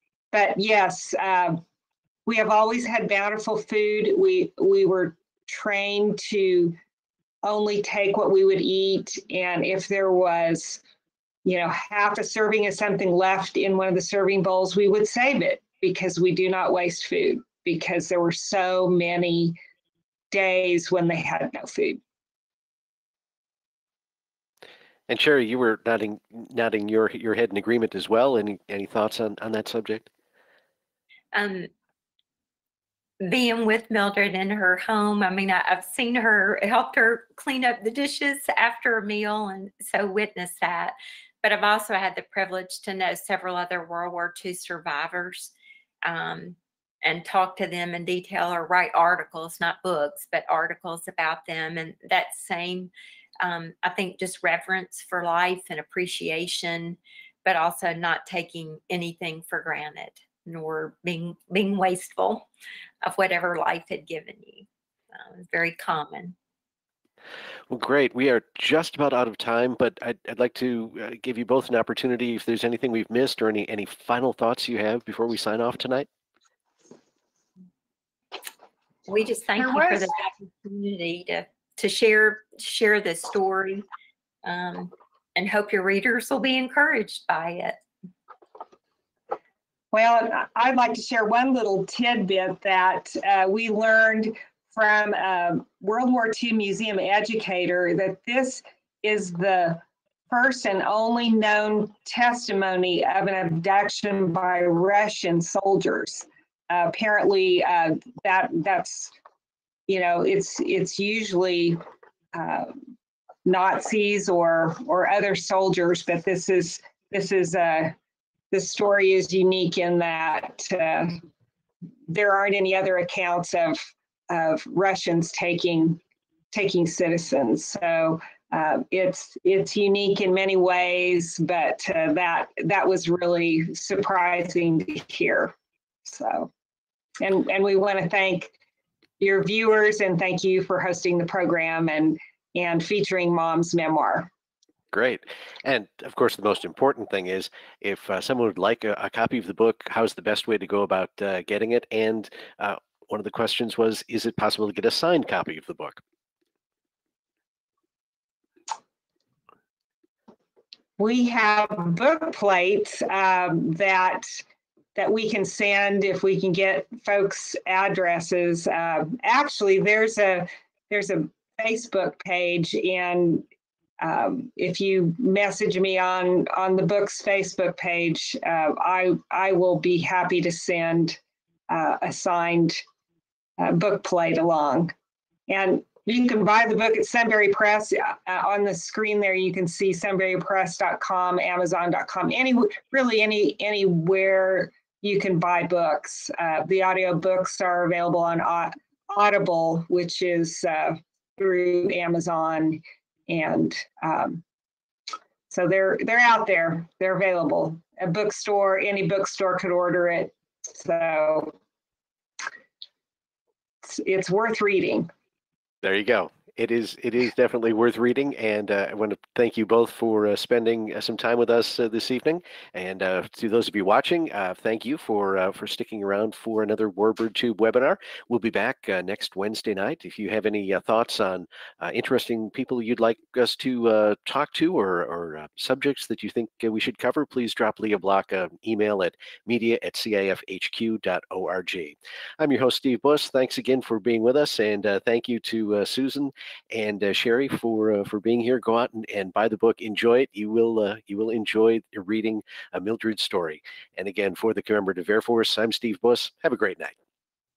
But yes, um, we have always had bountiful food. We we were trained to only take what we would eat, and if there was, you know, half a serving of something left in one of the serving bowls, we would save it because we do not waste food because there were so many days when they had no food. And Sherye, you were nodding nodding your your head in agreement as well. Any any thoughts on on that subject? Um, being with Mildred in her home, I mean, I, I've seen her helped her clean up the dishes after a meal, and so witnessed that. But I've also had the privilege to know several other World War II survivors um, and talk to them in detail or write articles, not books, but articles about them. And that same um, I think just reverence for life and appreciation, but also not taking anything for granted nor being being wasteful of whatever life had given you. Uh, very common. Well, great. We are just about out of time, but I'd, I'd like to uh, give you both an opportunity if there's anything we've missed or any, any final thoughts you have before we sign off tonight. We just thank There you for the opportunity to to share share this story um, and hope your readers will be encouraged by it. Well, I'd like to share one little tidbit that uh, we learned from a World War II museum educator that this is the first and only known testimony of an abduction by Russian soldiers. Uh, apparently, uh, that that's you know it's it's usually uh, Nazis or or other soldiers, but this is this is a this story is unique in that uh, there aren't any other accounts of of Russians taking taking citizens. So uh, it's it's unique in many ways, but uh, that that was really surprising to hear. So, and and we want to thank your viewers and thank you for hosting the program and and featuring Mom's memoir. Great. And of course, the most important thing is if uh, someone would like a, a, copy of the book, how's the best way to go about uh, getting it? And uh, one of the questions was, is it possible to get a signed copy of the book? We have book plates um, that that we can send if we can get folks addresses. Uh, actually, there's a there's a Facebook page, and um, if you message me on on the book's Facebook page, uh, I I will be happy to send uh, a signed uh, book plate along. And you can buy the book at Sunbury Press. Uh, on the screen there, you can see sunburypress.com, amazon.com, any really any anywhere you can buy books. Uh, the audio books are available on Audible, which is uh, through Amazon, and um, so they're they're out there. They're available. A bookstore, any bookstore could order it. So it's, it's worth reading. There you go it is it is definitely worth reading and uh, i want to thank you both for uh, spending uh, some time with us uh, this evening. And uh, to those of you watching thank you for for sticking around for another warbird tube webinar. We'll be back next wednesday night. If you have any thoughts on interesting people you'd like us to talk to or, or subjects that you think we should cover please drop leah block an email at media at cafhq.org i'm your host steve buss. Thanks again for being with us and thank you to susan and uh, Sherye for uh, for being here. Go out and, and buy the book. Enjoy it. You will uh, you will enjoy reading a Mildred story. And again, for the Commemorative Air Force, I'm Steve Buss. Have a great night.